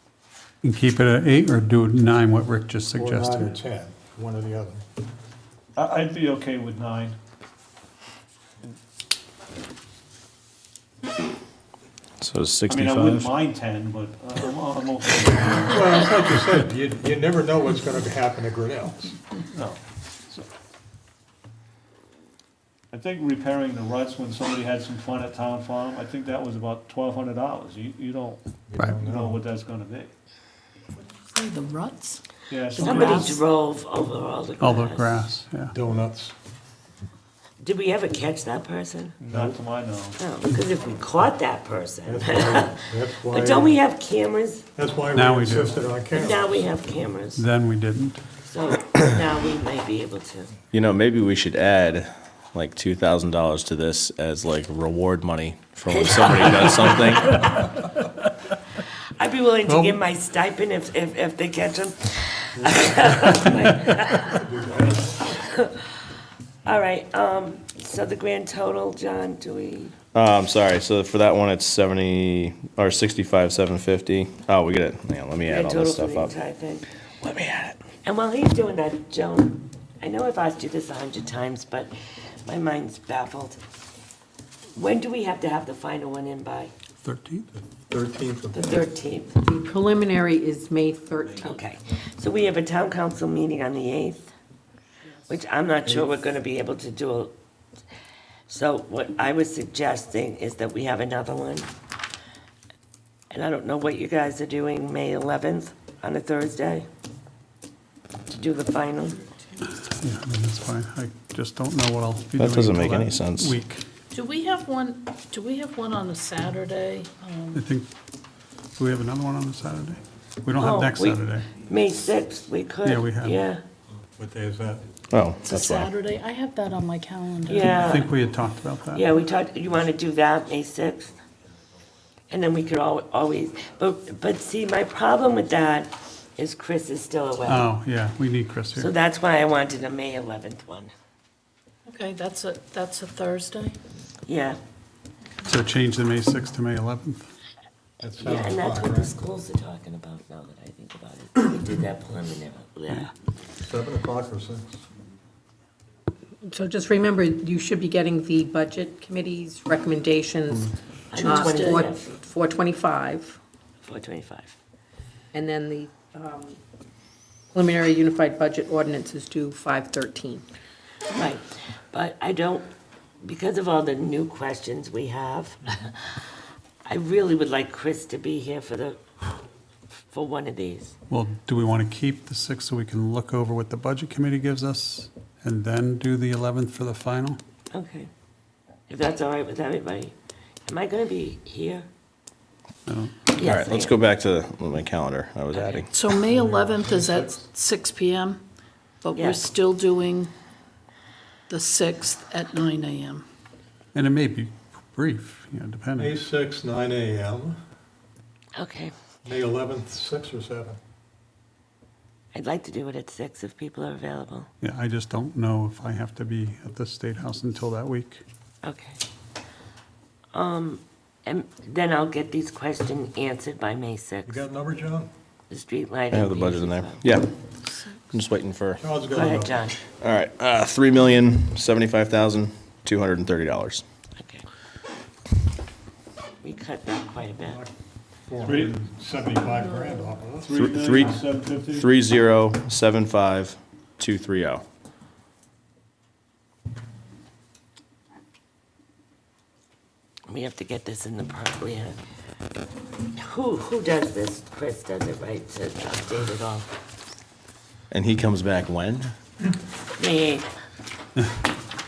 And keep it at eight or do nine, what Rick just or nine or suggested? 10, one or the other. I- I'd be okay with nine. I So mean, I wouldn't 65. mind ten, but I'm, I'm okay with nine. Well, it's like you said, you, you never know what's gonna happen to Grinnell's. No. So- I think repairing the ruts when somebody had some fun at Town Farm, I think that was about twelve hundred dollars. You, you don't Right. know what that's gonna be. Say The ruts? Yeah, somebody, Somebody Grass. drove over all the grass. All the grass, yeah. Donuts. Did we ever catch that person? not to my knowledge. No, because if we caught that person, That's why, that's why. but don't we have cameras? That's why Now we we do. insisted on But now cameras. we have cameras, Then we didn't. so now we may be able to. You know, maybe we should add like $2,000 to this as like reward money for when somebody does something. I'd be willing to Well- give my stipend if, if, if they catch them. All right, um, so the grand total, John, do we, Um, sorry. So for that one, it's 70 or 65, 750. Oh, we get it. Hang on, let me add grand all total this for stuff the up. entire thing? Let me add it. And while he's doing that, Joan, I know I've asked you this a hundred times, but my mind's baffled. When do we have to have the final one in by? Thirteenth? Thirteenth of The thirteenth? The preliminary is May 13th. Okay, so we have a town council meeting on the eighth, which I'm not sure we're gonna be able to do. So what I was suggesting is that we have another one. And I don't know what you guys are doing, May eleventh on a Thursday to do the final. Yeah, I mean, that's fine. I just don't know what I'll be doing. That doesn't make till any that sense. Week. Do we have one, do we have one on a Saturday? Um, I think, do we have another one on the Saturday? We don't Oh, have next we- Saturday. May sixth, we could. Yeah, we have. Yeah, What day is that? Oh, It's a that's why. Saturday, I have that on my calendar. I yeah, think we had talked about that. yeah, we talked, you wanna do that, May sixth? And then we could al- always, but, but see, my problem with that is Chris is still away. Oh, yeah, we need Chris So here. that's why I wanted a May eleventh one. Okay, that's a, that's a Thursday? Yeah, So change the May sixth to May eleventh. That sounds yeah, and that's fine, what the right? schools are talking about now that I think about it. We did that preliminary, yeah. Seven o'clock or six? So just remember, you should be getting the budget committee's recommendations uh, Tuesday. for 425, Four twenty-five. and then the um, preliminary unified budget ordinance is due 513. Right, but I don't, because of all the new questions we have, I really would like Chris to be here for the, for one of these. Well, do we want to keep the sixth so we can look over what the budget committee gives us and then do the eleventh for the final? Okay. If that's all right with everybody. Am I gonna be here? All right, let's go back to my calendar I was adding. So May 11th is at six PM, but Yeah. we're still doing the 6th at nine AM. And it may be brief, you know, May depending. sixth, nine AM, Okay. May eleventh, six or seven? I'd like to do it at six if people are available. Yeah, I just don't know if I have to be at the State House until that week. Okay. Um, and then I'll get these questions answered by May You sixth. got a number, John? The street lighting. I have the budget in there. Yeah. I'm just waiting for. John's Go got a ahead, number. John. All right, uh, three million seventy-five thousand two hundred and thirty dollars. Okay. We cut that quite a bit. Four hundred and seventy-five grand off of us. Three three- million, seven fifty? Three zero seven five two three zero. We have to get this in the park, we have. Who, who does this? Chris does it, right, to update it all? And he comes back when? Me.